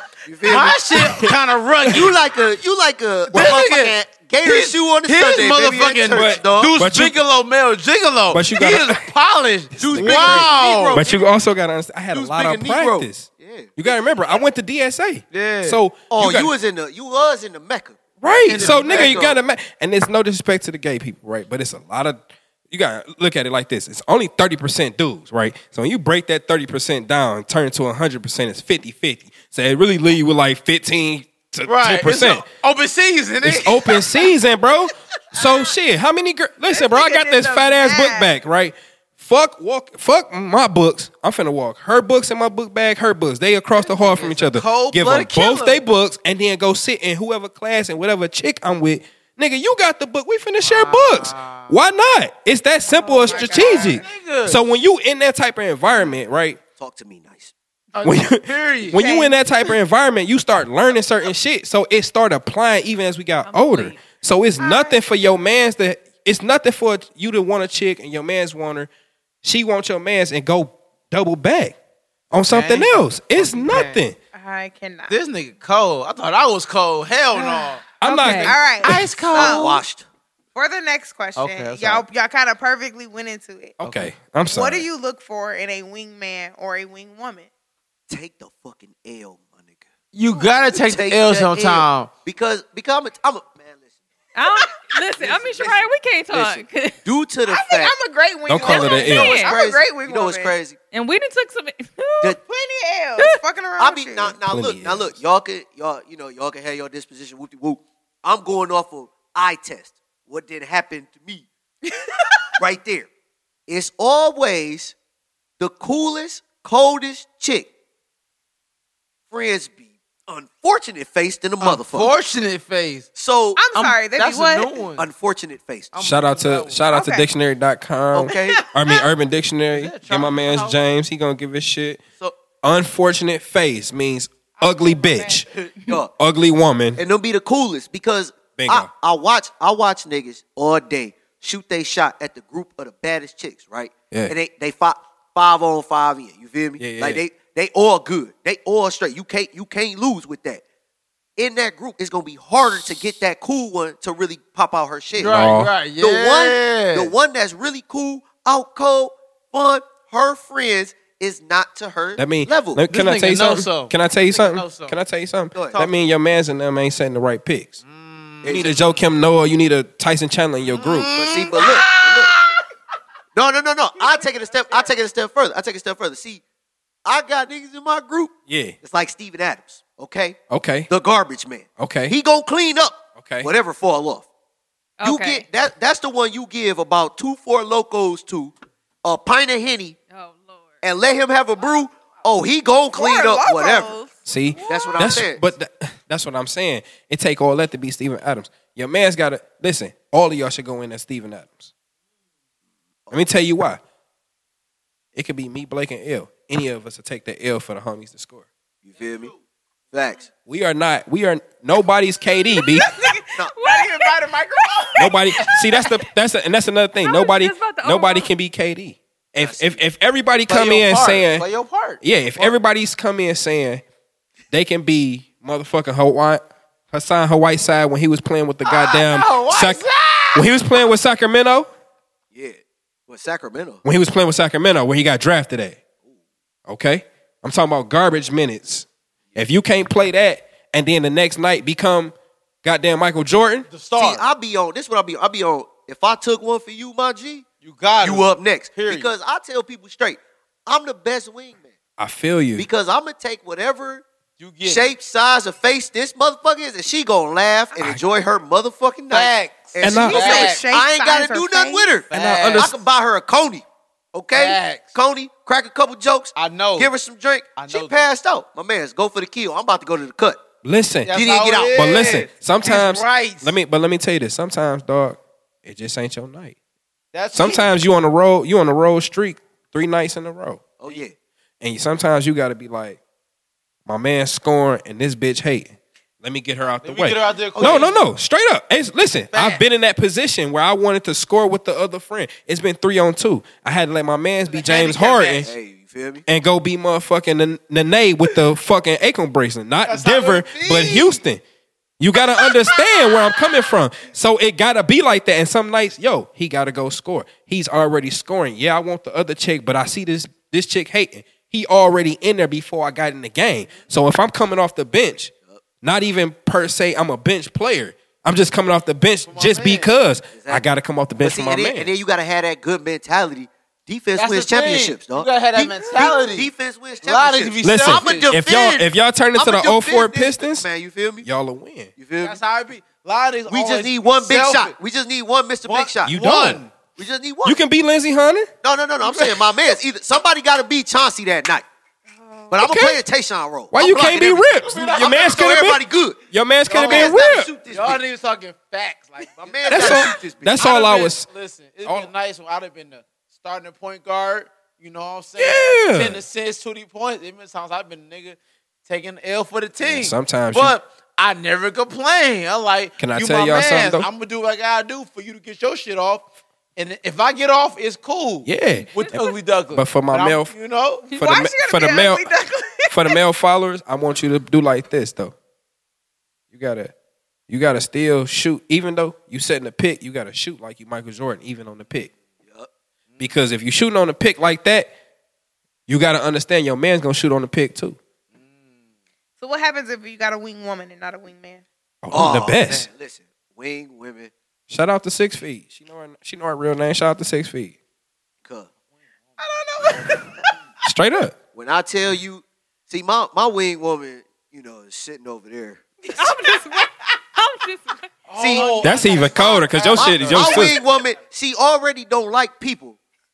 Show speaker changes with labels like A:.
A: you feel me?
B: My shit kind of rugged.
A: You like a you like a motherfucking gator
B: His-
A: shoe on the
B: his
A: Sunday, baby,
B: motherfucking
A: at church,
C: butt.
A: dog.
B: Deuce
C: But you-
B: Bigelow, male gigolo.
C: But you
B: he
C: gotta-
B: is polished. Deuce
C: nigga
B: wow.
C: But you also gotta understand, I had a
A: was
C: lot of
A: big and Negro.
C: practice.
A: Yeah.
C: You gotta remember, I went to DSA.
B: Yeah.
C: So
A: Oh, you,
C: gotta-
A: was in the you was in the Mecca.
C: Right.
A: And
C: So
A: it's
C: nigga,
A: back
C: you
A: up.
C: gotta ma- and it's no disrespect to the gay people, right? But it's a lot of you gotta look at it like this. It's only 30% dudes, right? So when you break that 30% down and turn it to 100%, it's 50-50. So it really leave you with like 15 to
B: right.
C: 10%.
B: It's a open season.
C: It's
B: It's
C: open season, bro. So shit, how many girls? Listen, bro, I
D: nigga
C: got
D: did
C: this
D: the
C: fat ass book
D: math.
C: back, right? Fuck walk. Fuck my books. I'm finna walk her books in my book bag. Her books. They across the hall from each other.
B: cold
C: Give them
B: blooded
C: both
B: killer.
C: they books and then go sit in whoever class and whatever chick I'm with. Nigga, you got the book. We finna share
B: Ah.
C: books. Why not? It's that simple or strategic.
B: Oh Nigga.
C: So when you in that type of environment, right?
A: Talk to me nice.
C: When you,
B: Period.
C: when you in that type of environment, you start learning certain shit. So it start applying even as we got older.
E: weak.
C: So it's nothing for your man's to it's nothing for you to want a chick and your man's want her. She wants your man's and go double back on something
B: Dang.
C: else. It's nothing.
D: I cannot.
B: This nigga cold. I thought I was cold. Hell no.
C: I'm
F: Okay.
C: not
D: All right.
B: Ice cold.
D: So,
A: Washed.
D: for the next question,
B: Okay, that's
D: y'all
B: all
D: y'all kind of perfectly went into it.
C: okay. I'm sorry.
D: What do you look for in a wingman or a wingwoman?
A: Take the fucking L, my nigga.
B: You gotta take,
A: Take
B: the L
A: the
B: sometime.
A: Because because I'm a, I'm a man. Listen,
E: I don't, listen, I mean, Shariah, we can't talk.
A: due to the
D: I think
A: fact,
D: I'm a great wingwoman.
C: Don't call it an
D: You know
C: L.
D: what's
A: It's
D: I'm a
A: crazy.
D: great wingwoman.
A: You know what's crazy?
E: and we done took some.
A: The-
D: Plenty of L's. fucking around.
A: I
D: with
A: mean,
D: you.
A: now, now
C: Plenty
A: look, now
C: is.
A: look, y'all can, y'all, you know, y'all can have your disposition. Whoop de whoop. I'm going off of eye test. What did happen to me? right there. It's always the coolest, coldest chick. Friends be unfortunate faced in a motherfucker.
B: Fortunate face.
A: so
D: I'm, sorry. They be
B: that's
D: what?
B: a new one.
A: unfortunate faced.
C: shout out to shout out to
D: Okay.
C: dictionary.com.
A: Okay.
C: I mean Urban Dictionary.
B: Yeah,
C: and my
B: Charles
C: man's
B: Howard.
C: James, he gonna give his shit.
B: So
C: Unfortunate face means ugly bitch.
A: Yo,
C: Ugly woman.
A: and they'll be the coolest because
C: Bingo.
A: I, I watch I watch niggas all day shoot they shot at the group of the baddest chicks, right?
C: Yeah.
A: And they they five five on five in. You feel me?
C: Yeah, yeah,
A: like
C: yeah.
A: they they all good. They all straight. You can't you can't lose with that. In that group, it's gonna be harder to get that cool one to really pop out her shit.
B: right,
C: Aw.
B: right. Yeah.
A: The one the one that's really cool, out cold, fun, her friends is not to her
C: That mean
A: level.
C: let- Can
B: This
C: I tell
B: nigga
C: you
B: know
C: something?
B: so.
C: Can I tell you
B: This nigga know
C: something?
B: so.
C: Can I tell you something?
A: Go ahead. Mm.
C: That mean your man's and them ain't setting the right picks. You need a Joe Kim Noah. You need a Tyson Chandler in your group.
A: But see, but look, but look. No, no, no, no. I take it a step. I take it a step further. I take it a step further. See, I got niggas in my group.
C: Yeah.
A: It's like Steven Adams, okay?
C: Okay.
A: The garbage man.
C: Okay.
A: He gonna clean up.
C: Okay.
A: Whatever fall off. You get that. That's the one you give about two four locos to, a pint of henny,
E: Oh, Lord.
A: and let him have a brew. Oh, he gonna clean
D: Four
A: up
D: Locos.
A: whatever.
C: See,
A: That's what I'm saying.
C: But th- that's what I'm saying. It take all that to be Steven Adams. Your man's got to listen. All of y'all should go in as Steven Adams. Let me tell you why. It could be me, Blake, and L. Any of us to take the L for the homies to score.
A: You feel me? Facts.
C: We are not. We are nobody's KD. B.
D: Not even by the microphone.
C: Nobody. see, that's the that's the, and that's another thing.
E: was
C: Nobody
E: just about to uh-huh.
C: nobody
E: overrun.
C: can be KD. If if if everybody
B: Play
C: come
B: your
C: in
B: part.
C: saying
B: play your part.
C: yeah, if everybody's come in saying they can be motherfucking Hawaii Hassan Hawaii side when he was playing with the
E: Ah,
C: goddamn Sac- when he was playing with Sacramento
A: Yeah. Well, Sacramento.
C: when he was playing with Sacramento where he got drafted at. Okay, I'm talking about garbage minutes. If you can't play that and then the next night become goddamn Michael Jordan,
B: The
A: See,
B: star.
A: I be on. This what I be. on. I be on. If I took one for you, my G,
B: you got
A: you up next.
B: Period.
A: Because I tell people straight, I'm the best wingman.
C: I feel you.
A: Because I'm gonna take whatever
B: You get
A: shape, size, or face this motherfucker is, and she gonna laugh and enjoy her motherfucking night.
B: facts.
A: And,
C: And
A: she
C: I-
A: gonna
C: He
D: said
A: say,
D: shape,
A: I ain't
D: size,
A: gotta do
D: or
A: nothing with her.
B: And I
A: I,
B: underst-
A: can buy her a coney. Okay,
B: Facts.
A: coney. Crack a couple jokes.
B: I know.
A: Give her some drink.
B: I
A: She
B: know that.
A: passed out. My man's go for the kill. I'm about to go to the cut.
C: Listen,
B: That's
A: Get in,
B: how
A: get
B: it
A: out.
B: is.
C: But listen,
B: That's
C: sometimes
B: right.
C: let me but let me tell you this. Sometimes, dog, it just ain't your night.
B: That's
C: Sometimes you on a road, you on a road streak three nights in a row.
A: Oh yeah.
C: And you, sometimes you gotta be like, my man scoring and this bitch hating. Let me get her out
B: Let
C: the
B: me
C: way.
B: get her out there
C: no,
B: quick.
C: no, no. Straight up. It's- listen, I've been in that position where I wanted to score with the other friend. It's been three on two. I had to let my man's be James
B: handicap
C: Harden
A: Hey, you feel me?
C: and go be motherfucking N- Nene with the fucking acorn bracelet. Not
B: That's how
C: Denver,
B: it be.
C: but Houston. You gotta understand where I'm coming from. So it gotta be like that. And some nights, yo, he gotta go score. He's already scoring. Yeah, I want the other chick, but I see this this chick hating. He already in there before I got in the game. So if I'm coming off the bench, not even per se, I'm a bench player. I'm just coming off the bench just because I gotta come off the bench
A: But see,
C: for my
A: and,
C: man.
A: then, and then you gotta have that good mentality. Defense
B: That's
A: wins
B: the thing.
A: championships, dog.
B: You gotta have that mentality.
A: defense wins
B: A lot of
A: championships.
B: niggas be
C: Listen,
B: selfish.
A: I'ma
C: if y'all if y'all turn into
A: I'ma
C: the
A: defend
C: 04
A: this,
C: Pistons,
A: man. You feel me?
C: y'all a win.
A: You feel me?
B: That's how it be. A lot of niggas
A: We just
B: always
A: need one big
B: selfish.
A: shot. We just need one Mr.
B: One-
A: Big Shot.
C: You
B: One.
C: don't.
A: We just need one.
C: You can be Lindsey Hunter.
A: no, no, no, no. I'm saying my man's either somebody got to be Chauncey that night. But I'm
C: Okay.
A: gonna play the Tayshawn role.
C: Why
A: I'm
C: you can't
A: blocking
C: be
A: everything.
C: Rips?
A: I'm
C: Your man's
A: so
C: could have
A: everybody
C: been.
A: good.
C: Your man's could
A: My
C: have been
A: man's gotta
C: Rips.
A: shoot this
B: Y'all
A: bitch.
B: aren't even talking facts. Like
A: My man's
C: That's
A: gotta
C: all-
A: shoot this bitch.
C: that's all
B: I'd've
C: I
B: been-
C: was-
B: Listen, it'd
C: all-
B: been nice when I'd have been the starting point guard. You know what I'm saying?
C: Yeah.
B: Ten assists, twenty points. Even times I've been nigga taking the L for the team.
C: sometimes you-
B: but I never complain. I'm like,
C: Can I
B: you
C: tell
B: my
C: y'all
B: mans.
C: something, though?
B: I'm gonna do what I gotta do for you to get your shit off. And if I get off, it's cool.
C: Yeah.
B: With ugly Douglas.
C: But for my
B: I'm-
C: male-
B: you know,
C: For
D: Why
C: the,
D: she gotta
C: for
D: be
C: the male
D: ugly, Douglas?
C: for the male followers, I want you to do like this though. You gotta you gotta still shoot, even though you setting a pick, you gotta shoot like you Michael Jordan, even on the pick. Because if you shooting on the pick like that, you gotta understand your man's gonna shoot on the pick too.
D: So what happens if you got a wing woman and not a wing man?
C: Oh,
A: Oh,
C: the best.
A: Man, listen, wing women,
C: Shout out to Six Feet. She know her, she know her real name. Shout out to Six Feet.
A: cuz.
D: I don't know.
C: Straight up.
A: When I tell
C: Mm.
A: you, see, my, my wing woman, you know, is sitting over there.
E: I'm just, I'm just.
A: See,
C: That's even colder because your Oh, shit is your
A: my
C: sister.
A: wing woman, she already don't like people.